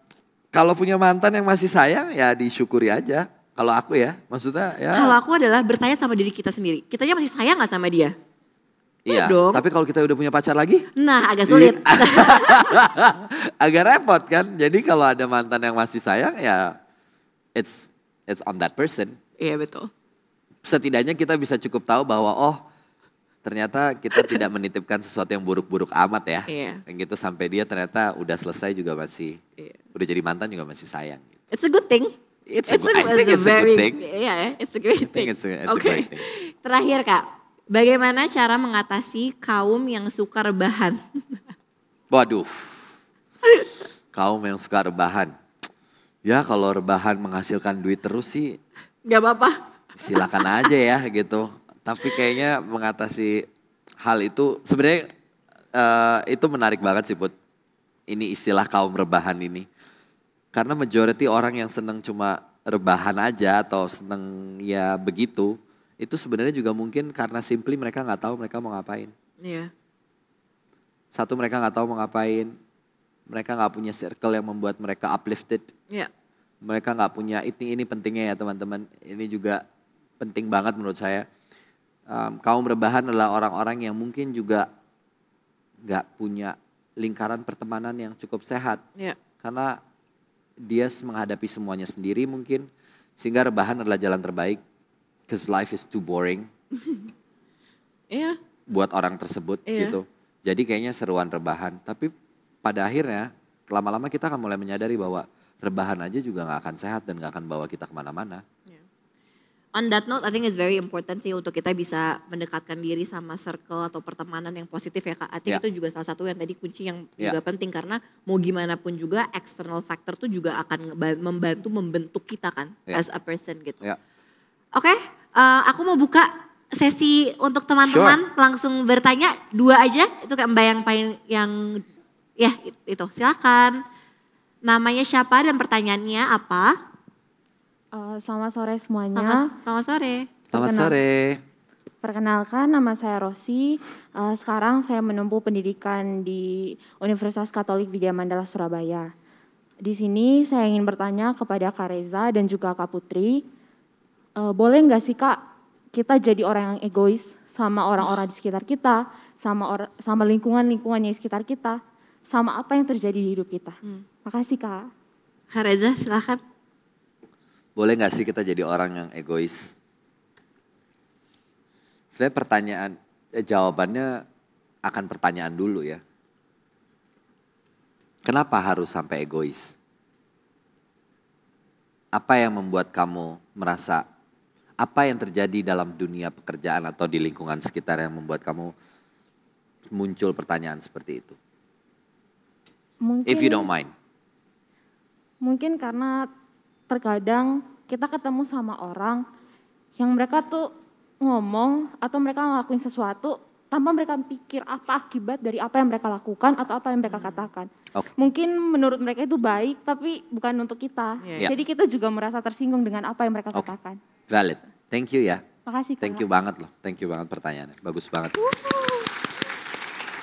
kalau punya mantan yang masih sayang ya disyukuri aja. Kalau aku ya, maksudnya ya. Kalau aku adalah bertanya sama diri kita sendiri. Kitanya masih sayang gak sama dia? Iya. dong. Tapi kalau kita udah punya pacar lagi, Nah agak sulit. agak repot kan. Jadi kalau ada mantan yang masih sayang ya, it's it's on that person. Iya betul. setidaknya kita bisa cukup tahu bahwa oh ternyata kita tidak menitipkan sesuatu yang buruk-buruk amat ya. Iya. Yang gitu sampai dia ternyata udah selesai juga masih Iya. udah jadi mantan juga masih sayang. It's a good thing. It's a good- I think it's a good thing. Iya ya, it's a great think thing. it's a- it's a Oke. great thing. Terakhir kak, bagaimana cara mengatasi kaum yang suka rebahan? Waduh. Kaum yang suka rebahan. Ya kalau rebahan menghasilkan duit terus sih Gak apa-apa. silakan aja ya gitu. Tapi kayaknya mengatasi hal itu sebenarnya eh, itu menarik banget sih Put. Ini istilah kaum rebahan ini. Karena majority orang yang seneng cuma rebahan aja atau seneng ya begitu. Itu sebenarnya juga mungkin karena simply mereka nggak tahu mereka mau ngapain. Iya. Satu mereka nggak tahu mau ngapain. Mereka nggak punya circle yang membuat mereka uplifted. Iya. mereka nggak punya ini ini pentingnya ya teman-teman ini juga penting banget menurut saya Um, kaum rebahan adalah orang-orang yang mungkin juga nggak punya lingkaran pertemanan yang cukup sehat Iya. karena dia menghadapi semuanya sendiri mungkin sehingga rebahan adalah jalan terbaik cause life is too boring Iya. buat orang tersebut Iya. gitu jadi kayaknya seruan rebahan tapi pada akhirnya lama-lama kita akan mulai menyadari bahwa rebahan aja juga nggak akan sehat dan nggak akan bawa kita ke mana-mana. On that note, I think it's very important sih untuk kita bisa mendekatkan diri sama circle atau pertemanan yang positif ya kak. I think Ya. itu juga salah satu yang tadi kunci yang Ya. juga penting karena mau gimana pun juga external factor tuh juga akan membantu membentuk kita kan Ya. as a person gitu. Ya. Oke, eh, aku mau buka sesi untuk teman-teman langsung bertanya dua aja itu kayak mbak yang paling yang ya itu silakan. Namanya siapa dan pertanyaannya apa? Eh, selamat sore semuanya. Selamat, selamat sore. Selamat Perkenal- sore. Perkenalkan nama saya Rosi. Eh, sekarang saya menempuh pendidikan di Universitas Katolik Widya Mandala Surabaya. Di sini saya ingin bertanya kepada Kak Reza dan juga Kak Putri. Eh, boleh nggak sih Kak kita jadi orang yang egois sama orang-orang di sekitar kita, sama or- sama lingkungan-lingkungan yang di sekitar kita, sama apa yang terjadi di hidup kita. Makasih Kak. Kak Reza silakan. Boleh nggak sih kita jadi orang yang egois? Sebenarnya pertanyaan, eh, jawabannya akan pertanyaan dulu ya. Kenapa harus sampai egois? Apa yang membuat kamu merasa, apa yang terjadi dalam dunia pekerjaan atau di lingkungan sekitar yang membuat kamu muncul pertanyaan seperti itu? Mungkin If you don't mind. Mungkin karena terkadang kita ketemu sama orang yang mereka tuh ngomong atau mereka ngelakuin sesuatu tanpa mereka pikir apa akibat dari apa yang mereka lakukan atau apa yang mereka katakan. Oke. Mungkin menurut mereka itu baik tapi bukan untuk kita. Iya. Jadi kita juga merasa tersinggung dengan apa yang mereka Oke. katakan. Valid. Thank you ya. Makasih Kak. Thank you banget loh. Thank you banget pertanyaannya. Bagus banget.